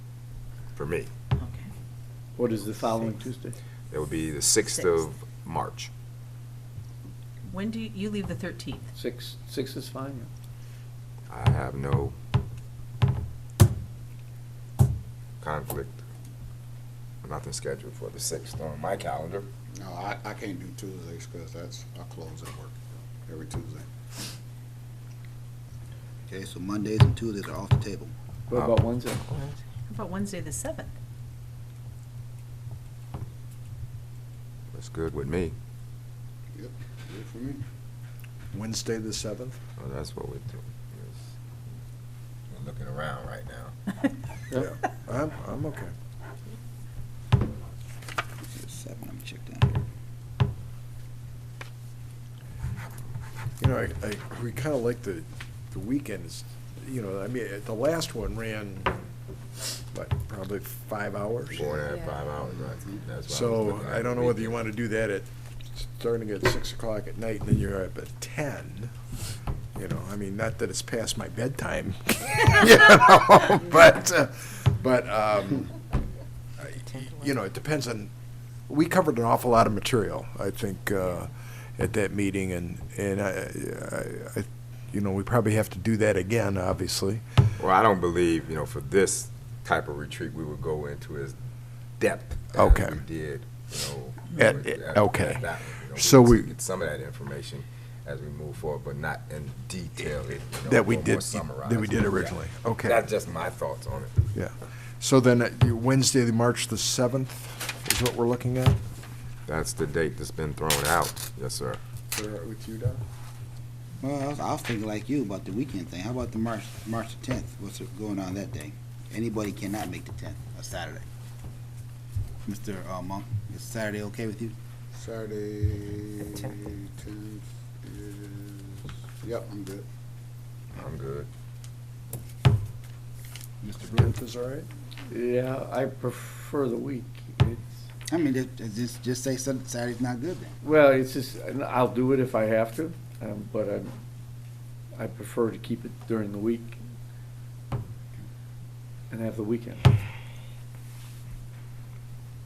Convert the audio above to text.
For me. Okay. What is the following Tuesday? It would be the sixth of March. When do you, you leave the 13th? Six, six is fine, yeah. I have no conflict. Nothing scheduled for the sixth on my calendar. No, I, I can't do Tuesdays because that's, I close at work every Tuesday. Okay, so Mondays and Tuesdays are off the table. What about Wednesday? How about Wednesday, the 7th? That's good with me. Yep, good for me. Wednesday, the seventh? Well, that's what we do. Yes. We're looking around right now. Yeah. I'm, I'm okay. It's Seven, let me check down here. You know, I, I, we kinda like the, the weekends, you know, I mean, the last one ran, what, probably five hours? Four and a Yeah. half, five hours, right? That's why I was So looking at I don't know the whether you weekend. wanna do that at, starting at six o'clock at night and then you're up at ten. You know, I mean, not that it's past my bedtime, you know, but, uh, but, um, I- you know, it depends on, we covered an awful lot of material, I think, uh, at that meeting and, and I, I, I, you know, we probably have to do that again, obviously. Well, I don't believe, you know, for this type of retreat, we would go into as depth as Okay. we did, you know. At- with- at- at- at okay. that one, you know, So could we- Get some of that information as we move forward, but not in detail. it, you know, That we a little did- more summarized. that we did Yeah. originally. Okay. That's just my thoughts on it. Yeah. So then uh, Wednesday, the March the seventh is what we're looking at? That's the date that's been thrown out. Yes, sir. uh, With you, Don? Well, I was, I was thinking like you about the weekend thing. How about the March, March the tenth? What's going on that day? Anybody cannot make the tenth, a Saturday. Mr. uh, Monk, is Saturday okay with you? Saturday, The tenth. tenth is, yep, I'm good. I'm good. Mr. Brewer? Tenth is all right? Yeah, I prefer the week. It's, I mean, just- just, just say Sun- Saturday's not good then. well, it's just, and I'll do it if I have to, um, but I'm, I prefer to keep it during the week and have the weekend.